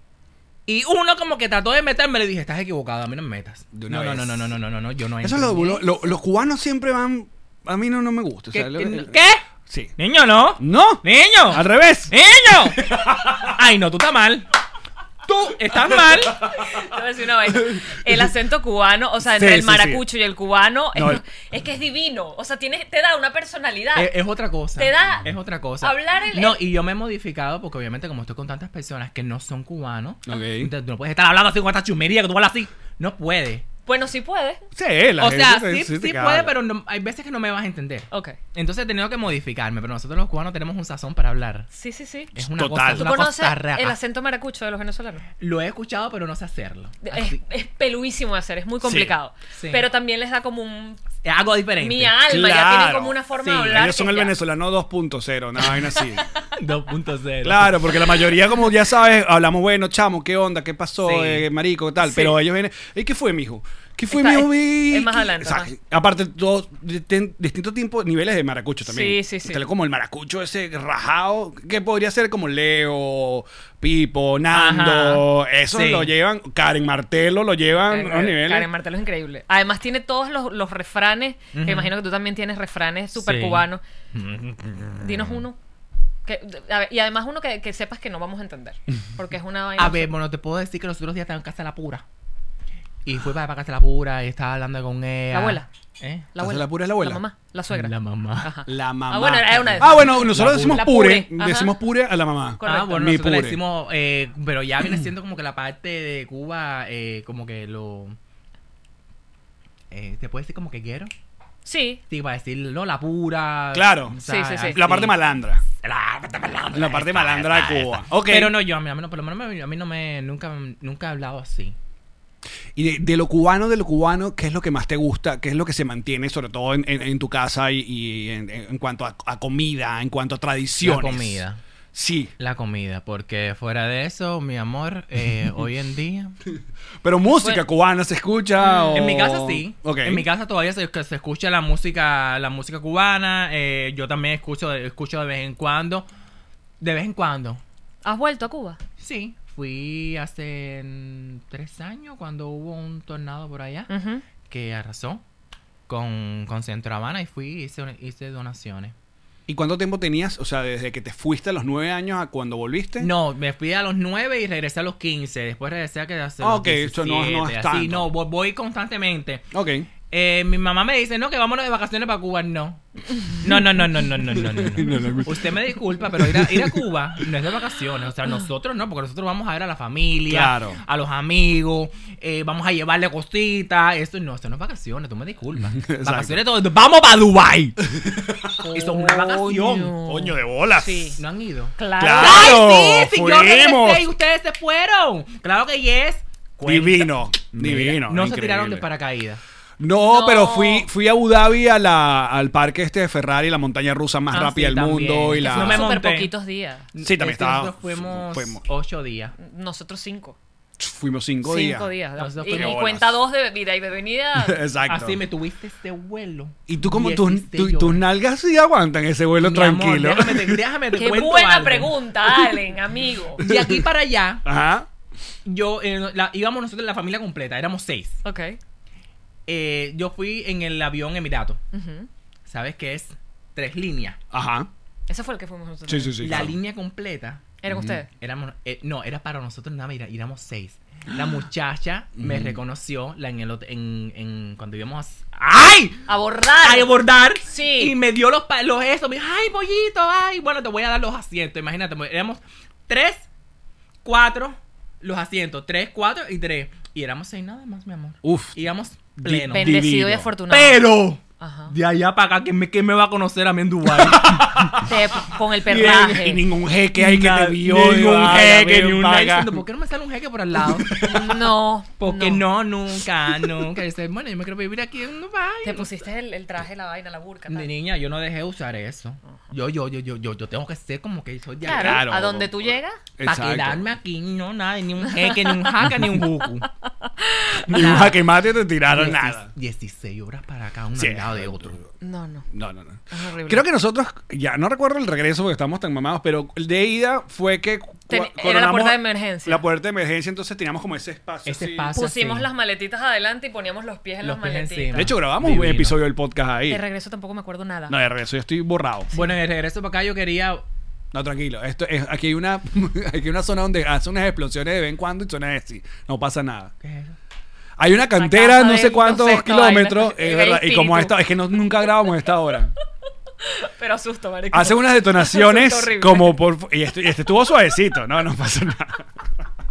Y uno como que trató de meterme, le dije, estás equivocado, a mí no me metas. De una no, vez. no, no, no, no, no, no, no, yo no Eso es entro lo, en lo- lo- los cubanos siempre van. A mí no, no me gusta. o ¿Qué? sea, lo- el- ¿Qué? ¿Eh? Sí. Niño, no. No. Niño. Al revés. ¡Niño! Ay, no, tú estás mal. Tú estás mal. Te voy a decir una vaina. El acento cubano, o sea, entre Sí, el sí, maracucho y el cubano, es- No, es, el- Eh, que es divino. O sea, tienes, te da una personalidad. Es, es otra cosa. Te da- Es otra cosa. hablar el- No, y yo me he modificado porque obviamente como estoy con tantas personas que no son cubanos, Ok. entonces tú no puedes estar hablando así con esta chumería que tú hablas así. No puede. bueno, sí puedes. Sí, la o gente sea, se- "Ah, sí, se te sí caga. puede, pero no- hay veces que no me vas a entender. Ok. Entonces he tenido que modificarme, pero nosotros los cubanos tenemos un sazón para hablar. Sí, sí, sí. Es una Total. cosa, es ¿Tú una conoces cosa rara. Ah, el acento maracucho de los venezolanos? Lo he escuchado, pero no sé hacerlo. Es, Así. es peluísimo de hacer, es muy complicado. Sí. Pero también les da como un... Algo diferente. Mi alma, ya Claro. tienen como una forma de Sí, hablar. Ellos son que el ya- venezolano 2.0, una vaina así. 2.0. Claro, porque la mayoría, como ya sabes, hablamos, bueno, chamo, ¿qué onda? ¿Qué pasó? Sí. eh, marico, tal. Sí. Pero ellos vienen, ¿y qué fue, mijo? ¿Qué fue, Está- mijo? es- ¿Y es más qué-?" adelante, O sea, ajá. aparte, todo, de- ten- distintos tipos, niveles de maracucho también. Sí, sí, sí. Está como el maracucho ese rajado, que podría ser como Leo, Pipo, Nando. Ajá. Eso Sí. lo llevan, Karen Martelo lo llevan a Karen, unos niveles. Eh, Karen Martelo es increíble. Además tiene todos los, los refranes, que imagino que tú también tienes refranes súper cubanos. Mm. Dinos Eh. uno. Que- a ver, y además uno que, que sepas que no vamos a entender. Porque es una vaina. A ver, bueno, te puedo decir que los otros días estaba en Casa La Pura. Y fui para, para Casa La Pura y estaba hablando con ella. ¿La abuela? ¿Eh? la abuela. ¿La pura es la abuela? mamá, la suegra. La mamá. Ajá. La mamá. Ah, bueno, era una de esas. Ah, bueno, nosotros decimos La pure. pure, ajá. Decimos pure a la mamá. Correcto. Ah, bueno, Mi nosotros le pure. decimos, eh, pero ya viene siendo como que la parte de Cuba, eh, como que lo... Eh, ¿Te puede decir como que quiero? Sí. Sí, para decir, no, la pura. Claro. o Sí, sí, sí. así. La parte malandra. La parte malandra. La parte esa, malandra de esa, esa. Cuba. Ok. Pero no, yo, a mí, a mí no- por lo menos a mí- a mí no me, nunca, nunca he hablado así. Y de, de lo cubano, de lo cubano, ¿qué es lo que más te gusta? ¿Qué es lo que se mantiene, sobre todo en, en- en tu casa y, y en, en cuanto a, a comida, en cuanto a La tradiciones? comida. Sí, La comida, porque fuera de eso, mi amor, eh, hoy en día. pero música Bueno. cubana se escucha. o- Mm. En mi casa sí. Ok. En mi casa todavía se, que se escucha la música, la música cubana. eh, yo también escucho, escucho de vez en cuando. De vez en cuando. ¿Has vuelto a Cuba? Sí. Fui hace mm, tres años cuando hubo un tornado por allá Ujú. que arrasó con, con Centro Habana y fui y hice, hice donaciones. ¿Y cuánto tiempo tenías? O sea, desde que te fuiste a los nueve años a cuando volviste. No, me fui a los 9 y regresé a los 15. Después regresé a que a los Ah, ok, eso no- no es 17, así. tanto. no, voy- voy constantemente. Ok. Eh, mi mamá me dice, no, que vámonos de vacaciones para Cuba. No. No, no, no, no, no, no, no, no. Usted me disculpa, pero ir a, ir a Cuba no es de vacaciones. O sea, nosotros no, porque nosotros vamos a ver a la familia, Claro. a los amigos, eh, vamos a llevarle cositas. Eso no, eso no es vacaciones, tú me disculpas. Vacaciones todo. Vamos para Dubai. Eso es una vacación. Coño de bolas. Sí. No han ido. Claro. Claro, ¡Ay, sí! Si yo fuimos. regresé y ustedes se fueron. Claro que yes. Cuenta. Divino, Mira, divino. No se increíble. tiraron de paracaídas. No, No. pero fui, fui a Abu Dhabi a la- al parque este de Ferrari, la montaña rusa más Ah, rápida del sí, también. mundo. Y Es la... No me Súper monté. poquitos días. Sí, también Este, Nosotros estaba- Fuimos, fuimos. ocho días. Nosotros cinco. Fuimos cinco, días. cinco días. Nosotros Y, fuimos y bolas. cuenta dos de bebida y bebida. Exacto. Así me tuviste este vuelo. Y tú como tus, 16 tu- horas. tus nalgas sí aguantan ese vuelo Mi amor, tranquilo. déjame te, déjame te Qué cuento buena algo. pregunta, Allen, amigo. De aquí para allá, Ajá. yo eh, la- íbamos nosotros la familia completa, éramos seis. Ok. Eh, yo fui en el avión Emirato. Ujú. ¿Sabes qué es? Tres líneas. Ajá. Ese fue el que fuimos nosotros. Sí, sí, sí. la claro. línea completa ¿Eran ustedes? éramos eh, no era para nosotros nada mira éramos seis la muchacha me reconoció la en el hot- en, en cuando íbamos a ay Abordar. a abordar Sí. y me dio los pa- los esos me dijo ay pollito ay bueno te voy a dar los asientos imagínate mo- éramos tres cuatro los asientos tres cuatro y tres y éramos seis nada más mi amor Uf. íbamos Di- pleno Bendecido Divino. y afortunado. pero Ajá. de allá para acá ¿quién me, quién me va a conocer a mí en Dubái Te- con el Y, perraje. ningún jeque hay que te Nada, vio. "Ah, ni un jeque, ni un nada. diciendo, ¿Por qué no me sale un jeque por al lado? No. Porque no, nunca, nunca. Y dice, bueno, yo me quiero vivir aquí en Te Dubai. pusiste el, el traje, la vaina, la burka. tal. Mi niña, yo no dejé usar eso. Yo, yo, yo, yo, yo, yo tengo que ser como que soy de Claro. acá. ¿A dónde tú llegas? Para quedarme aquí, no, nada, ni un jeque, ni un jaca, ni un juku. Ni un jaque mate te tiraron Diecis- nada. 16 horas para acá, uno Sí. al lado de otro. No, no. No, no, no. Es horrible. Creo que nosotros, ya no recuerdo el regreso porque estamos tan mamados, pero el de ida fue que cu- Ten- era la coronamos puerta de emergencia. La puerta de emergencia, entonces teníamos como ese espacio. Ese así. espacio. Pusimos así. las maletitas adelante y poníamos los pies en Los las pies maletitas. encima. De hecho, grabamos un Divino. episodio del podcast ahí. De regreso tampoco me acuerdo nada. No, de regreso, yo estoy borrado. Bueno, de regreso para acá yo quería No, tranquilo. Esto es, aquí hay una aquí hay una zona donde hace unas explosiones de vez en cuando y suena así. No pasa nada. ¿Qué es eso? Hay una cantera, casa no de- sé cuántos no sé, esta kilómetros. vaina. Es El verdad. Y como espíritu. esta, es que no- nunca grabamos a esta hora. Pero asusto, marico. Hace unas detonaciones Horrible. como por. Y este, y este estuvo suavecito, no, no pasa nada.